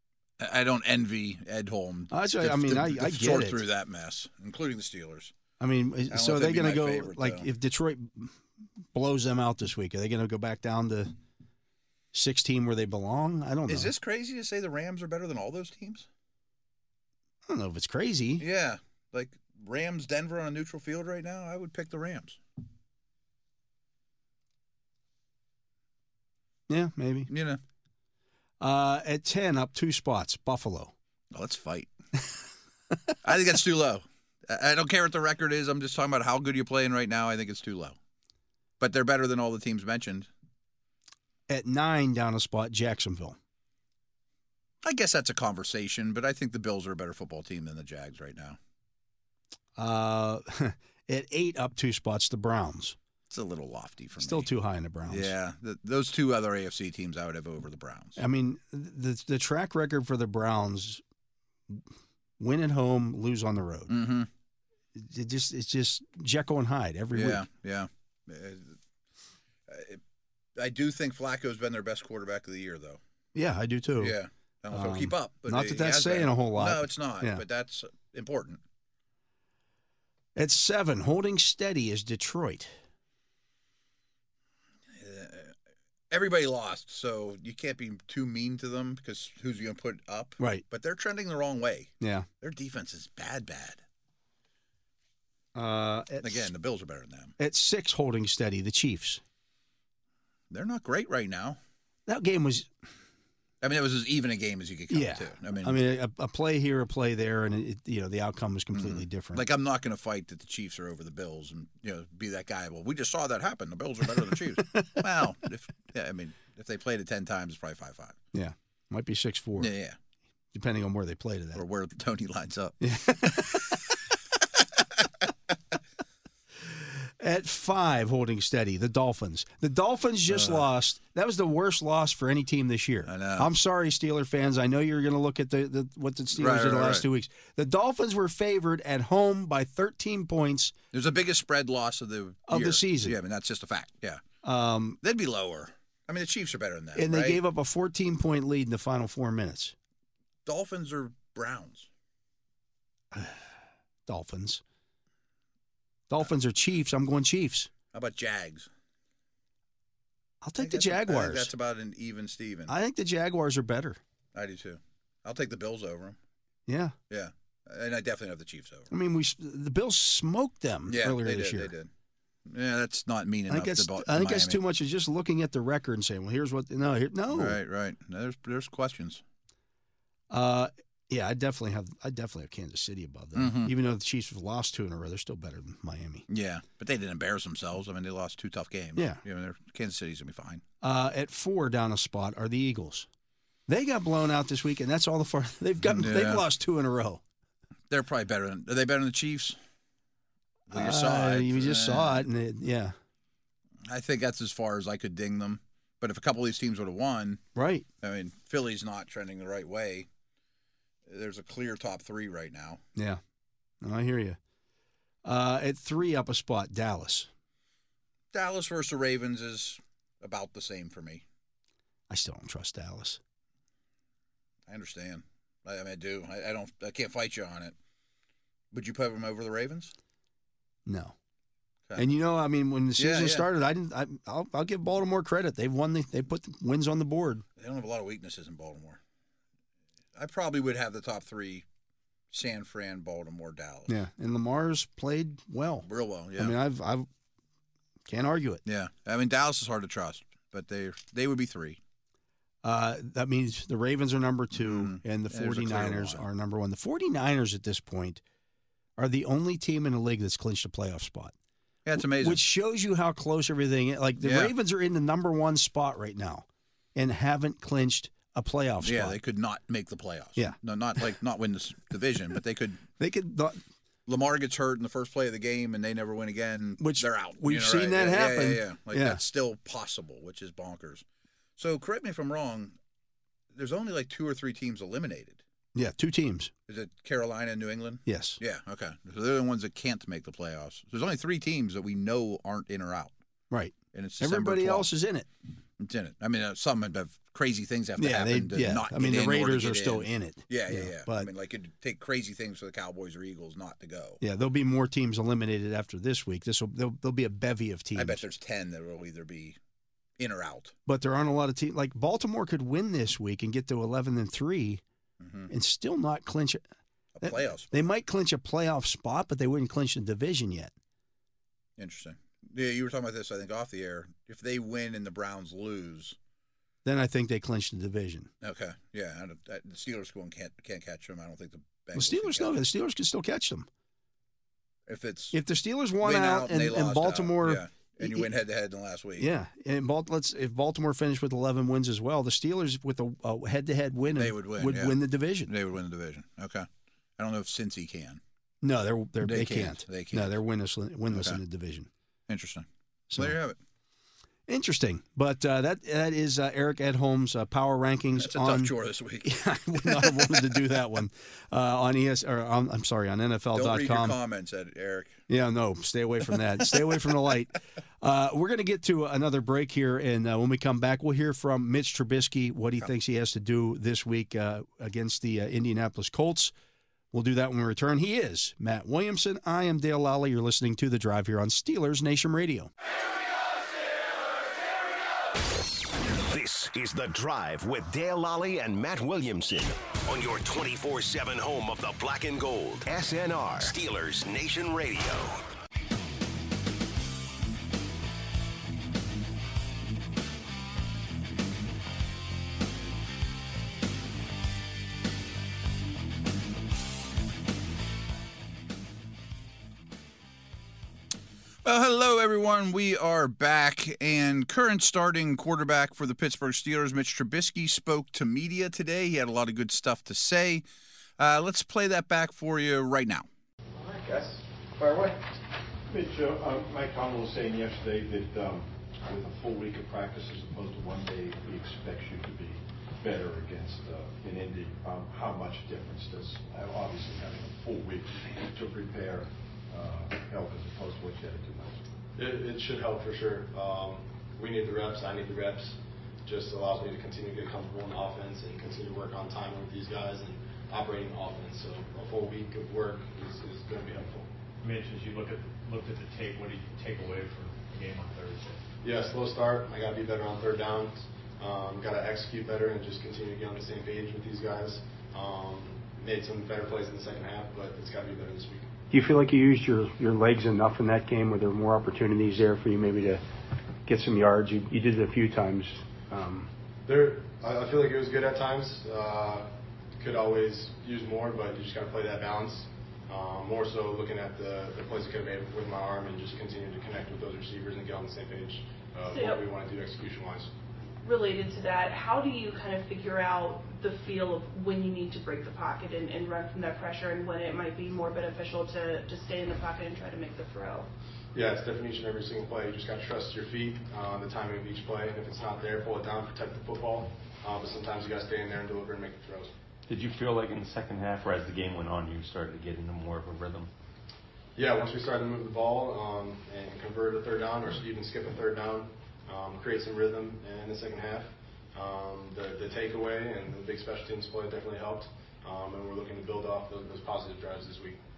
I don't envy Ed Holm. I just- I to- mean, to- I- to I get sort it. through that mess, including the Steelers. I mean, is- don't so know are if they that'd going be to my go, favorite, like, though. if Detroit blows them out this week, are they going to go back down to 16 where they belong? I don't know. Is this crazy to say the Rams are better than all those teams? I don't know if it's crazy. Yeah, like Rams Denver on a neutral field right now. I would pick the Rams. Yeah, maybe. You know, Uh, at 10, up two spots, Buffalo. Oh, let's fight. I think that's too low. I I don't care what the record is. I'm just talking about how good you're playing right now. I think it's too low. But they're better than all the teams mentioned. At nine, down a spot, Jacksonville. I guess that's a conversation, but I think the Bills are a better football team than the Jags right now. Uh, at eight, up two spots, the Browns. It's a little lofty for Still me. too high in the Browns. Yeah, th those two other AFC teams I would have over the Browns. I mean, the the track record for the Browns win at home, lose on the road. Mm-hmm. It just it's just Jekyll and Hyde every yeah, week. yeah. Uh, I, I do think Flacco's been their best quarterback of the year, though. Yeah, I do too. Yeah, I don't know if Um, he'll keep up. But not he- that he that's has been. saying a whole lot. No, it's not. Yeah. But that's important. At seven, holding steady is Detroit. Everybody lost, so you can't be too mean to them because who's you going to put up? Right. But they're trending the wrong way. Yeah. Their defense is bad, bad. Uh, at, Again, the Bills are better than them. at six, holding steady, the Chiefs. They're not great right now. That Game was I mean, it was as even a game as you could come yeah. to. I mean, a, a play here, a play there, and it, you know the outcome was completely different. Mm-hmm. Like I'm not going to fight that the Chiefs are over the Bills and you know be that guy. Well, we just saw that happen. The Bills are better than the Chiefs. well, if yeah, I mean if they played it ten times, it's probably five five. yeah, might be six four, Yeah, yeah, depending on where they play to or that. where Tony lines up. At five, holding steady, the Dolphins. The Dolphins just lost. That was the worst loss for any team this year. Uh. I know. I'm sorry, Steeler fans. I know you're going to look at the, the what the Steelers Right, did the right, last right. two weeks. The Dolphins were favored at home by 13 points. There's the biggest spread loss of the Of the year. season. Yeah, I mean that's just a fact. Yeah, Um, They'd be lower. I mean, the Chiefs are better than that. and they right? gave up a 14 point lead in the final four minutes. Dolphins or Browns. Dolphins. Dolphins or Chiefs. I'm going Chiefs. How about Jags? I'll I take think the that's- I think Jaguars. that's about an even Steven. I, I think the Jaguars are better. do too. I'll take the Bills over them. Yeah. Yeah, and I definitely have the Chiefs over. I mean, we s- the Bills smoked them 'em. Yeah, earlier they did. this year. They did. Yeah, that's not mean I enough. think that's to, Bo- I think that's Miami. too much. Is just looking at the record and saying, "Well, here's what." No, here, no. Right, right. No, There's there's questions. Uh, yeah, I definitely have. I definitely have Kansas City above them. Mhm. Even though the Chiefs have lost two in a row, they're still better than Miami. Yeah, but they didn't embarrass themselves. I mean, they lost two tough games. Yeah. you know, they're- Kansas City's gonna be fine. Uh, at four down a spot are the Eagles. They got blown out this week, and that's all the far they've gotten. Yeah. They've lost two in a row. They're probably better than. Are they better than the Chiefs? We just saw Uh, it. You just Uh, saw it, and it, yeah, I think that's as far as I could ding them. But if a couple of these teams would have won, right. I mean, Philly's not trending the right way. There's a clear top three right now. Yeah, no, I hear you. Uh, at three up a spot, Dallas. Dallas versus the Ravens is about the same for me. I still don't trust Dallas. I understand. I, I mean, I do. I, I don't. I can't fight you on it. Would you put them over the Ravens? No. Okay. And you know, I mean, when the Yeah, season yeah. started, I didn't. I, I'll, I'll give Baltimore credit. They've won. The, they put the wins on the board. They don't have a lot of weaknesses in Baltimore. I probably would have the top three: San Fran, Baltimore, Dallas. Yeah, and Lamar's played well. real well. Yeah, I mean, I've I've can't argue it. yeah. I mean, Dallas is hard to trust, but they they would be three. Uh, that means the Ravens are number 2 Mhm. and the Yeah, there's a clear 49ers one. are number one. The 49ers at this point are the only team in the league that's clinched a playoff spot, Yeah, it's amazing. which shows you how close everything is. Like the Yeah. Ravens are in the number one spot right now and haven't clinched a playoff yeah, spot. they could not make the playoffs. Yeah. no, not like not win this division, but they could. they could, th- Lamar gets hurt in the first play of the game, and they never win again. Which they're out. we've know, seen right? that yeah, Yeah, happen. yeah, yeah. Like Yeah. that's still possible, which is bonkers. So correct me if I'm wrong. There's only like two or three teams eliminated. yeah, two teams. Is it Carolina and New England? Yes. Yeah. Okay. So they're the ones that can't make the playoffs. There's only three teams that we know aren't in or out, Right. and it's December Everybody 12th. else is in it. It's in it. I mean, uh, some have crazy things have to yeah, they, happen to yeah. not. I mean, get the in or to Raiders get are still in. in it. Yeah, yeah, Yeah, yeah. I but- mean, like it'd take crazy things for the Cowboys or Eagles not to go. Yeah, there'll be more teams eliminated after this week. This will there'll, there'll be a bevy of teams. I bet there's ten that will either be in or out. but there aren't a lot of teams. Like Baltimore could win this week and get to eleven and 3 Mhm. and still not clinch. it. A That- playoffs. They might clinch a playoff spot, but they wouldn't clinch the division yet. Interesting. Yeah, you were talking about this. I think off the air. If they win and the Browns lose, Then I think they clinch the division. okay, yeah, I don't, I, the Steelers going can't can't catch them. I don't think the The Bengals can Steelers, catch no, the 'em. Steelers can still catch them. If it's If the Steelers won win out, and, they and lost out, Baltimore, yeah, and you y- win head to head in the last week, yeah, and Bal- let's if Baltimore finished with eleven wins as well, the Steelers with a, a head-to-head win They would win, yeah. the division. they would win the division. Okay, I don't know if Cincy can. No, they're, they're They they, can't. can't. They can't. No, they're winless winless Okay. in the division. Interesting. So. So there you have it. Interesting, but uh, that that is uh, Eric Edholm's uh, power rankings It's a on. tough chore this week. I would not have wanted to do that one uh, on ES or on, I'm sorry on Don't read your NFL.com. comments, Ed, Eric. Yeah, no, stay away from that. stay away from the light. Uh, we're going to get to another break here, and uh, when we come back, we'll hear from Mitch Trubisky what he thinks he has to do this week uh, against the uh, Indianapolis Colts. We'll do that when we return. He is Matt Williamson. I am Dale Lally. You're listening to the Drive here on Steelers Nation Radio. This is The Drive with Dale Lally and Matt Williamson on your 24 7 home of the black and gold. SNR, Steelers Nation Radio. Well, hello, everyone. We are back, and current starting quarterback for the Pittsburgh Steelers, Mitch Trubisky, spoke to media today. He had a lot of good stuff to say. Uh, let's play that back for you right now. I guess. Fire away. Mitch, uh, uh, Mike Connell was saying yesterday that um, with a full week of practice as opposed to one day, he expects you to be better against uh, in Indy. Um, How much difference does uh, obviously having a full week to prepare uh, help as opposed to what you had to do last week? It, it should help for sure. Um, we need the reps, I need the reps. Just allows me to continue to get comfortable in the offense and continue to work on timing with these guys and operating the offense. So a full week of work is, is going to be helpful. Mitch, as you look at, looked at the tape, what did you take away from the game on Thursday? Yeah, slow start. I got to be better on third downs. Um, got to execute better and just continue to get on the same page with these guys. Um, made some better plays in the second half, but it's got to be better this week. Do you feel like you used your, your legs enough in that game? Were there more opportunities there for you maybe to get some yards? You, you did it a few times. Um, There, I I feel like it was good at times. Uh, could always use more, but you just got to play that balance. Um, more so looking at the, the plays I could have made with my arm and just continue to connect with those receivers and get on the same page of So- what we want to do execution wise. uh, Related to that, how do you kind of figure out the feel of when you need to break the pocket and, and run from that pressure and when it might be more beneficial to, to stay in the pocket and try to make the throw? Yeah, it's different each and every single play. You just got to trust your feet, uh, the timing of each play. And if it's not there, pull it down, protect the football. Uh, but sometimes you got to stay in there and deliver and make the throws. Did you feel like in the second half, or as the game went on, you started to get into more of a rhythm? Yeah, once we started to move the ball um, and convert a third down or even skip a third down, um, create some rhythm in the second half. Um, the, the takeaway and the big special teams play definitely helped, um, and we're looking to build off those, those positive drives this week.